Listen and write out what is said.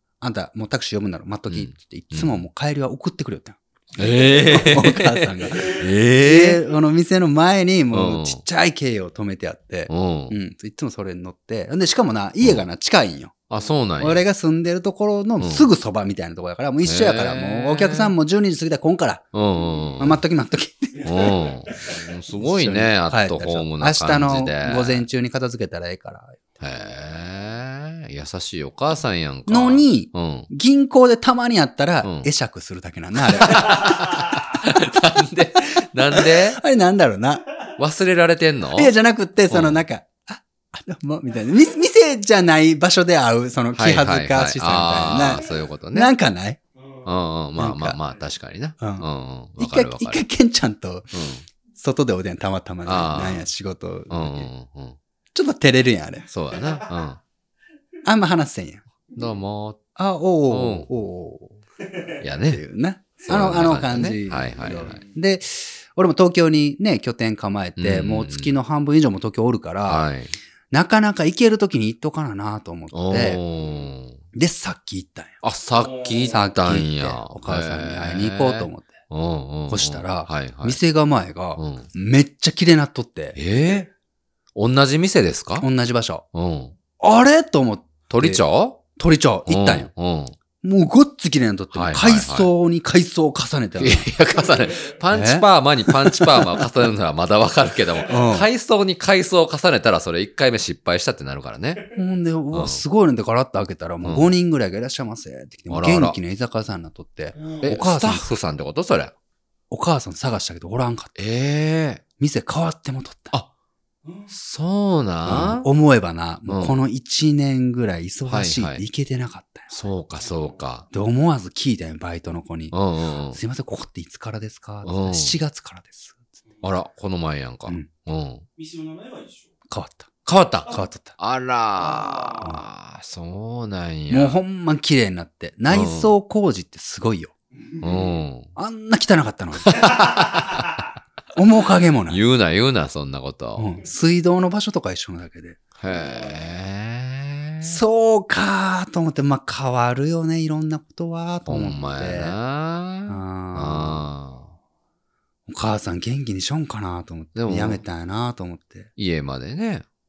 あんたもうタクシー呼ぶなら待っときって言って、うんいつももう帰りは送ってくれよって。え え。お母さんが。ええ。で、この店の前にもううんちっちゃい軽を止めてあってう、んう。ん、いつもそれに乗って、で、しかもな、家がな、近いんよ。あ、そうなんや。俺が住んでるところのすぐそばみたいなところだから、もう一緒やから、へーもうお客さんも12時過ぎたら来んから、うんうんうまあん。待っとき待っときって。うん。すごいね、アットホームなな感じで。明日の午前中に片付けたらええから。へえ。優しいお母さんやんか。の。に、うん。銀行でたまにやったらうん、会釈するだけなんだ、あれ。あなんで、なんで れなんだろうな。 忘れられてんのいや、じゃなくて、そうのんなんか、あ、あどうも、みたいな。み店じゃない場所で会う、その気恥ずかしさみたいあなあー、な。そういうことね。なんかないうんうん、まなあんかまあまあ、確かにな。ううんんうん。わ一か回るわ、一かる。回ケンちゃんとう外でおでんたまたまねあーなんや、仕事。んうんうんうん。ちょっと照れるやん、あれ。そうやな。あんま話せんやん。うん。どうもあ、おうおううんおうおうー。やってね。いうな。そうあの、あの感ねじ。はいはいはい。で、俺も東京にね、拠点構えて、うんもう月の半分以上も東京おるから、はい。なかなか行けるときに行っとかななと思おって、ー。で、さっき行ったんや。あ、さっき行さっっきたん行や。って、お母さんに会いに行こうと思って。思うんうんうん。そしたらはいはい。店構えが、うん。めっちゃ綺麗なっとって、えー同じ店ですか同じ場所。うん。あれと思って、鳥町鳥町行ったんよ。うん。うんもうごっつ綺麗なっとって、はいはいはい階層に階層を重ねてあるいや、重ね、 パンチパーマにパンチパーマを重ねるのはまだわかるけども、うん階層に階層を重ねたらそれ1回目失敗したってなるからね。ほんで、ううわ、んすごいねでガラッと開けたら、もうう5人ぐらいがいらっしゃいませって来て、あらあら元気な居酒屋さんになっとって、え、お母さんスタッフさんってことそれ。お母さん探したけどおらんかった。ええ店変わってもとった。あそうなん、思えばな、んもうこの1年ぐらい忙しいはっいはてい行けてなかったよ。そうか、そうか。で、思わず聞いたよ、バイトの子にう。んうんうん。すいません、ここっていつからですかってうん ?7 月からです。あら、この前やんか。ううんん。店の名前は一緒。変わった。変わった変わっとった。あらー、そうなんや。もうほんま綺麗になって。内装工事ってすごいよ。うん。あんな汚かったのに。面影もない。言うな、言うな、そんなこうと。ん水道の場所とか一緒なだけで。へえ。そうかーと思って、まあ変わるよね、いろんなことは、とほ思って。んまやな。あーあーお母さん元気にしょんかなと思って。でもやめたんやなと思って。家までね、